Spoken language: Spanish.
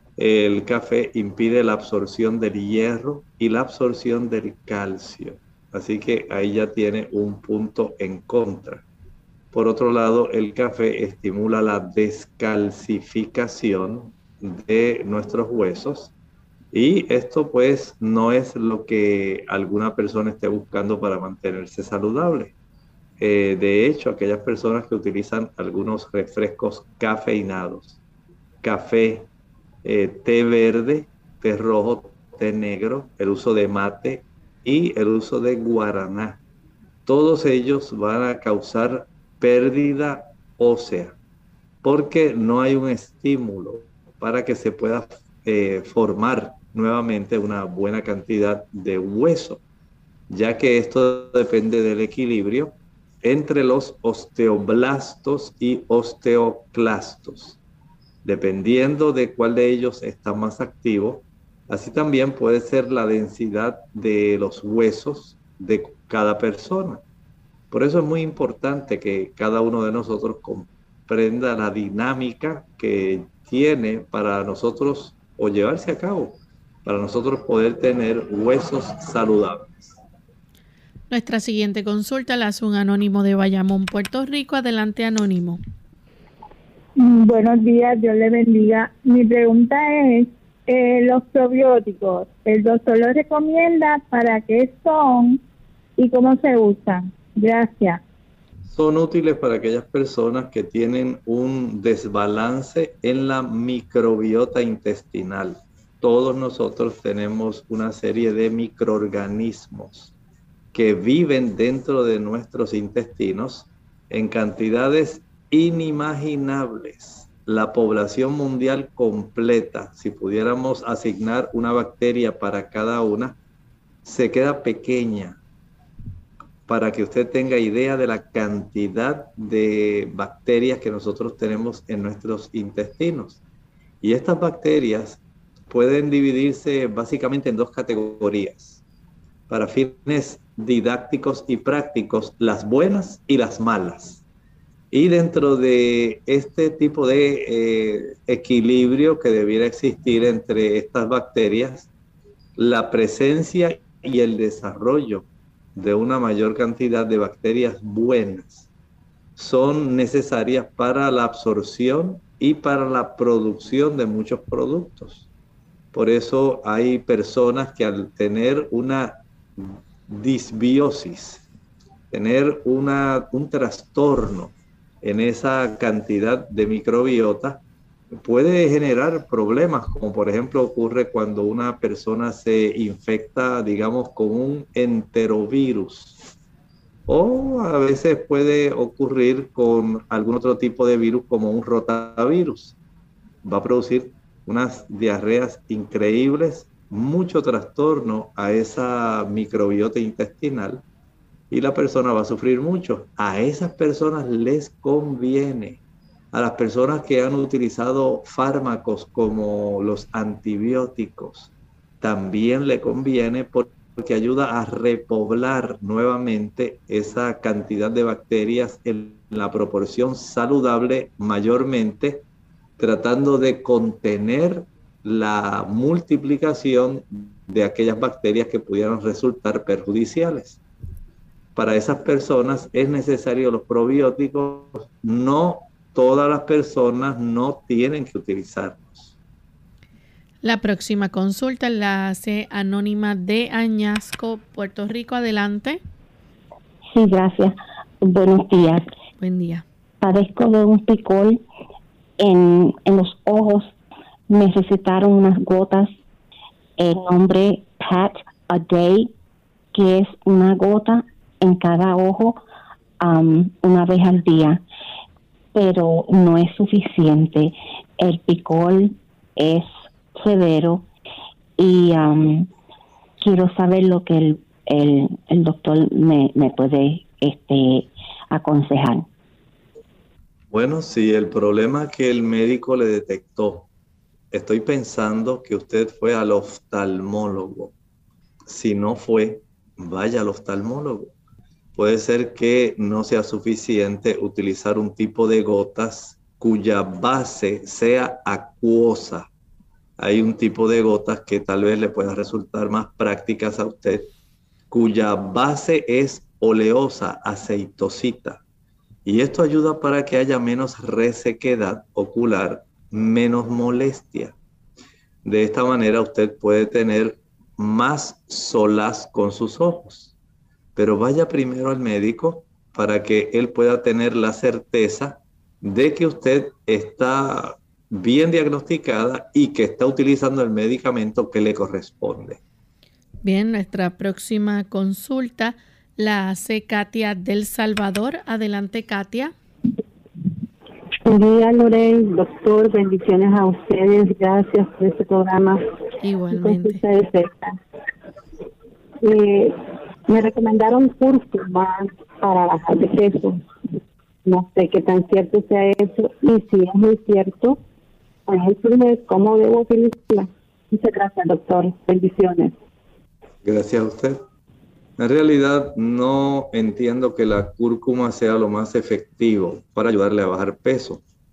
el café impide la absorción del hierro y la absorción del calcio. Así que ahí ya tiene un punto en contra. Por otro lado, el café estimula la descalcificación de nuestros huesos y esto pues no es lo que alguna persona esté buscando para mantenerse saludable. Eh, de hecho, aquellas personas que utilizan algunos refrescos cafeinados, café, eh, té verde, té rojo, té negro, el uso de mate y el uso de guaraná. Todos ellos van a causar pérdida ósea porque no hay un estímulo para que se pueda eh, formar nuevamente una buena cantidad de hueso, ya que esto depende del equilibrio entre los osteoblastos y osteoclastos dependiendo de cuál de ellos está más activo. Así también puede ser la densidad de los huesos de cada persona. Por eso es muy importante que cada uno de nosotros comprenda la dinámica que tiene para nosotros o llevarse a cabo, para nosotros poder tener huesos saludables. Nuestra siguiente consulta la hace un anónimo de Bayamón, Puerto Rico. Adelante, anónimo. Mm, buenos días, Dios le bendiga. Mi pregunta es, eh, los probióticos, ¿el doctor los recomienda para qué son y cómo se usan? Gracias. Son útiles para aquellas personas que tienen un desbalance en la microbiota intestinal. Todos nosotros tenemos una serie de microorganismos que viven dentro de nuestros intestinos en cantidades inimaginables. La población mundial completa, si pudiéramos asignar una bacteria para cada una, se queda pequeña para que usted tenga idea de la cantidad de bacterias que nosotros tenemos en nuestros intestinos. Y estas bacterias pueden dividirse básicamente en dos categorías. Para fines didácticos y prácticos, las buenas y las malas. Y dentro de este tipo de eh, equilibrio que debiera existir entre estas bacterias, la presencia y el desarrollo de una mayor cantidad de bacterias buenas son necesarias para la absorción y para la producción de muchos productos. Por eso hay personas que al tener una disbiosis, tener una, un trastorno en esa cantidad de microbiota puede generar problemas, como por ejemplo ocurre cuando una persona se infecta, digamos, con un enterovirus. O a veces puede ocurrir con algún otro tipo de virus como un rotavirus. Va a producir unas diarreas increíbles, mucho trastorno a esa microbiota intestinal y la persona va a sufrir mucho. A esas personas les conviene. A las personas que han utilizado fármacos como los antibióticos, también le conviene porque ayuda a repoblar nuevamente esa cantidad de bacterias en la proporción saludable mayormente, tratando de contener la multiplicación de aquellas bacterias que pudieran resultar perjudiciales para esas personas es necesario los probióticos. No todas las personas no tienen que utilizarlos. La próxima consulta la hace Anónima de Añasco, Puerto Rico. Adelante. Sí, gracias. Buenos días. Buen día. Padezco de un picor en, en los ojos. Necesitaron unas gotas el nombre Pat a Day, que es una gota en cada ojo um, una vez al día, pero no es suficiente. El picor es severo y um, quiero saber lo que el, el, el doctor me, me puede este, aconsejar. Bueno, si el problema que el médico le detectó, estoy pensando que usted fue al oftalmólogo. Si no fue, vaya al oftalmólogo. Puede ser que no sea suficiente utilizar un tipo de gotas cuya base sea acuosa. Hay un tipo de gotas que tal vez le pueda resultar más prácticas a usted, cuya base es oleosa, aceitosita. Y esto ayuda para que haya menos resequedad ocular, menos molestia. De esta manera usted puede tener más solas con sus ojos. Pero vaya primero al médico para que él pueda tener la certeza de que usted está bien diagnosticada y que está utilizando el medicamento que le corresponde. Bien, nuestra próxima consulta la hace Katia del Salvador. Adelante, Katia. Buen día, doctor. Bendiciones a ustedes. Gracias por este programa. Igualmente. Eh, me recomendaron cúrcuma para bajar de peso. No sé qué tan cierto sea eso. Y si es muy cierto, pues cómo debo utilizarla. Muchas gracias, doctor. Bendiciones. Gracias a usted. En realidad no entiendo que la cúrcuma sea lo más efectivo para ayudarle a bajar peso.